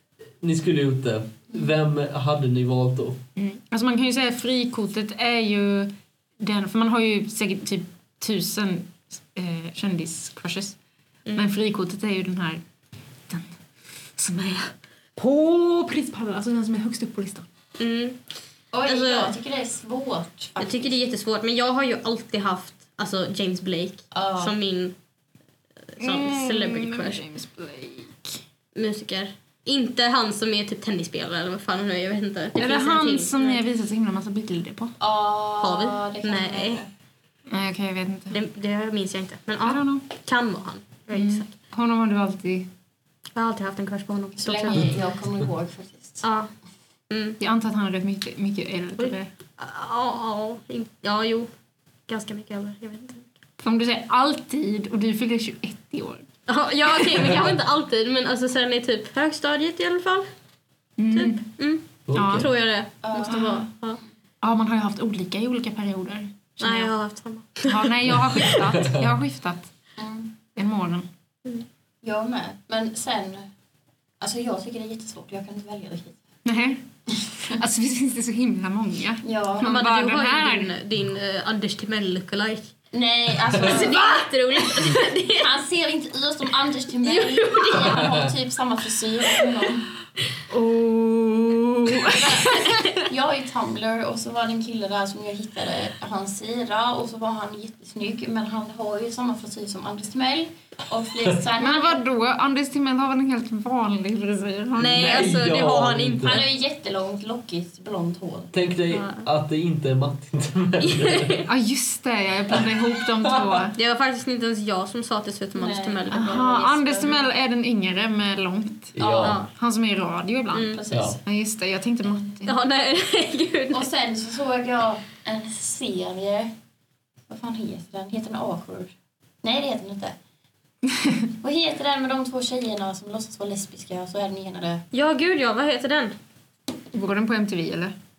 ni skulle gjort det, vem hade ni valt då? Mm. Alltså man kan ju säga att frikortet är ju den, för man har ju säkert typ tusen eh, kändiscrushes. Men frikortet är ju den här, den som är på prispallen, alltså den som är högst upp på listan. Mm. Oj, Alltså- jag tycker det är svårt. Jag tycker det är jättesvårt, men jag har ju alltid haft alltså, James Blake Ja. Mm. som min eh, som celebrity crush. Mm. James Blake. Musiker. Inte han som är typ tennisspelare eller vad fan han nu är, jag vet inte. är det finns en han till. som ni har visat så himla massa bilder på? Ja, Har vi? Ah, det kan man Nej. göra. Nej, okej jag vet inte. Det, det minns jag inte. Men I don't ja, know. Mm. kan vara han. Jag är inte säker. Honom har du alltid... Jag har alltid haft en crush på honom. Så länge jag kommer ihåg faktiskt. Ja. Mm. Jag antar att han är rätt mycket, mycket äldre. Ja, ja, in- ja, jo. Ganska mycket äldre. Jag vet inte. För om du säger alltid och du fyller 21 i år. Ja, ja okej, men kanske inte alltid. Men alltså sen i typ högstadiet i alla fall. Mm. Typ. Mm, Ja. tror jag det. Ja. Måste vara. Ja. Ja, man har ju haft olika i olika perioder. känner Nej, jag jag. har haft samma. Ja, nej, jag har skiftat. Jag har skiftat Mm. en morgon. Jag med. Men sen, alltså jag tycker det är jättesvårt. Jag kan inte välja riktigt. Nej. Alltså visst finns det så himla många? Ja. Men Amanda, bara du den har här. ju din, din eh, Anders Timell lookalike. Nej, alltså. Det är jätteroligt. Det är- Han ser inte ut som Anders Timell. Han har typ samma frisyr som honom. Oh. Jag är ju Tumblr och så var det en kille där som jag hittade hans sida och så var han jättesnygg men han har ju samma frisyr som Anders Timell. Och flis, så han, Men vadå? Anders Timell har väl en helt vanlig frisyr? Han- Nej, Nej, alltså det jag har han har inte. inte. han har ju jättelångt lockigt blont hår. Tänk dig att det inte är Martin Timell. Ja, just det. Jag blandade ihop de två. Det var faktiskt inte ens jag som sa att det såg ut som Anders Nej. Timell. Aha, Anders Timell är den yngre med långt. ja. Han som är i radio ibland. Mm. Precis. Ja. Ja, just det. Jag tänkte Martin. Ja, nej, gud. Och sen så såg jag en serie. Vad fan heter den? Heter den Awkward? Nej, det heter den inte. Vad heter den med de två tjejerna som låtsas vara lesbiska och så är den ena det? Ja, gud ja. Vad heter den? Går den på MTV eller?